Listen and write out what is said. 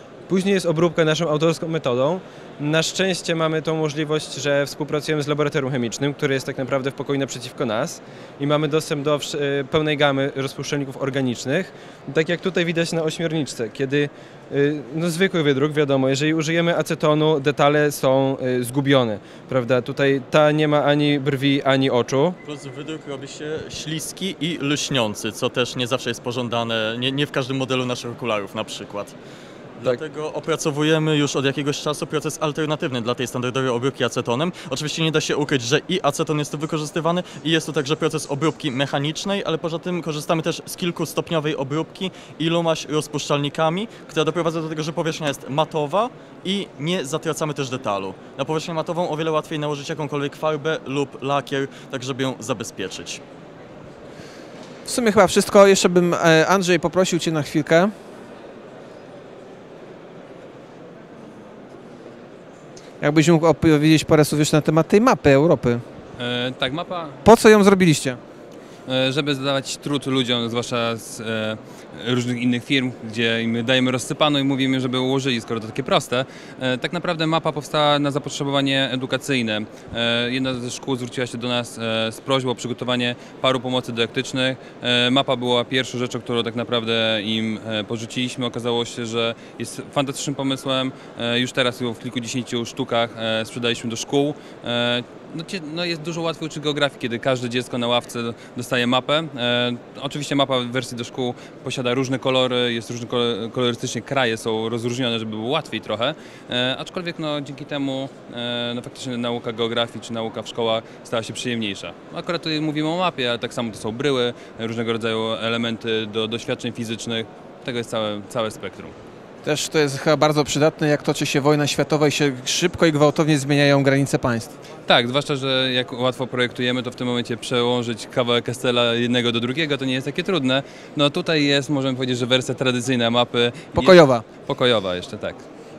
Później jest obróbka naszą autorską metodą. Na szczęście mamy tą możliwość, że współpracujemy z laboratorium chemicznym, które jest tak naprawdę w pokoju naprzeciwko nas i mamy dostęp do y, pełnej gamy rozpuszczalników organicznych. Tak jak tutaj widać na ośmiorniczce, kiedy y, no, zwykły wydruk, wiadomo, jeżeli użyjemy acetonu, detale są y, zgubione, prawda? Tutaj ta nie ma ani brwi, ani oczu. Plus wydruk robi się śliski i lśniący, co też nie zawsze jest pożądane, nie, nie w każdym modelu naszych okularów na przykład. Dlatego opracowujemy już od jakiegoś czasu proces alternatywny dla tej standardowej obróbki acetonem. Oczywiście nie da się ukryć, że i aceton jest tu wykorzystywany i jest tu także proces obróbki mechanicznej, ale poza tym korzystamy też z kilkustopniowej obróbki ilumaś rozpuszczalnikami, która doprowadza do tego, że powierzchnia jest matowa i nie zatracamy też detalu. Na powierzchnię matową o wiele łatwiej nałożyć jakąkolwiek farbę lub lakier, tak żeby ją zabezpieczyć. W sumie chyba wszystko. Jeszcze bym, e, Andrzej, poprosił Cię na chwilkę. Jakbyś mógł opowiedzieć parę słów jeszcze na temat tej mapy Europy. E, tak, mapa Po co ją zrobiliście? E, żeby zadawać trud ludziom, zwłaszcza z e, różnych innych firm, gdzie im dajemy rozsypaną i mówimy, żeby ułożyli, skoro to takie proste. E, tak naprawdę mapa powstała na zapotrzebowanie edukacyjne. Jedna ze szkół zwróciła się do nas z prośbą o przygotowanie paru pomocy dydaktycznych. Mapa była pierwszą rzeczą, którą tak naprawdę im porzuciliśmy. Okazało się, że jest fantastycznym pomysłem. Już teraz ją w kilkudziesięciu sztukach sprzedaliśmy do szkół. No, no jest dużo łatwiej uczyć geografii, kiedy każde dziecko na ławce dostaje mapę. E, oczywiście mapa w wersji do szkół posiada różne kolory, jest różne kolo- kolorystycznie kraje są rozróżnione, żeby było łatwiej trochę. E, aczkolwiek no, dzięki temu e, no, faktycznie nauka geografii czy nauka w szkołach stała się przyjemniejsza. Akurat tutaj mówimy o mapie, ale tak samo to są bryły, różnego rodzaju elementy do doświadczeń fizycznych. Tego jest całe, całe spektrum. Też to jest chyba bardzo przydatne, jak toczy się wojna światowa i się szybko i gwałtownie zmieniają granice państw. Tak, zwłaszcza, że jak łatwo projektujemy, to w tym momencie przełożyć kawałek Castella jednego do drugiego to nie jest takie trudne. No tutaj jest, możemy powiedzieć, że wersja tradycyjna mapy. Pokojowa. Pokojowa jeszcze, tak.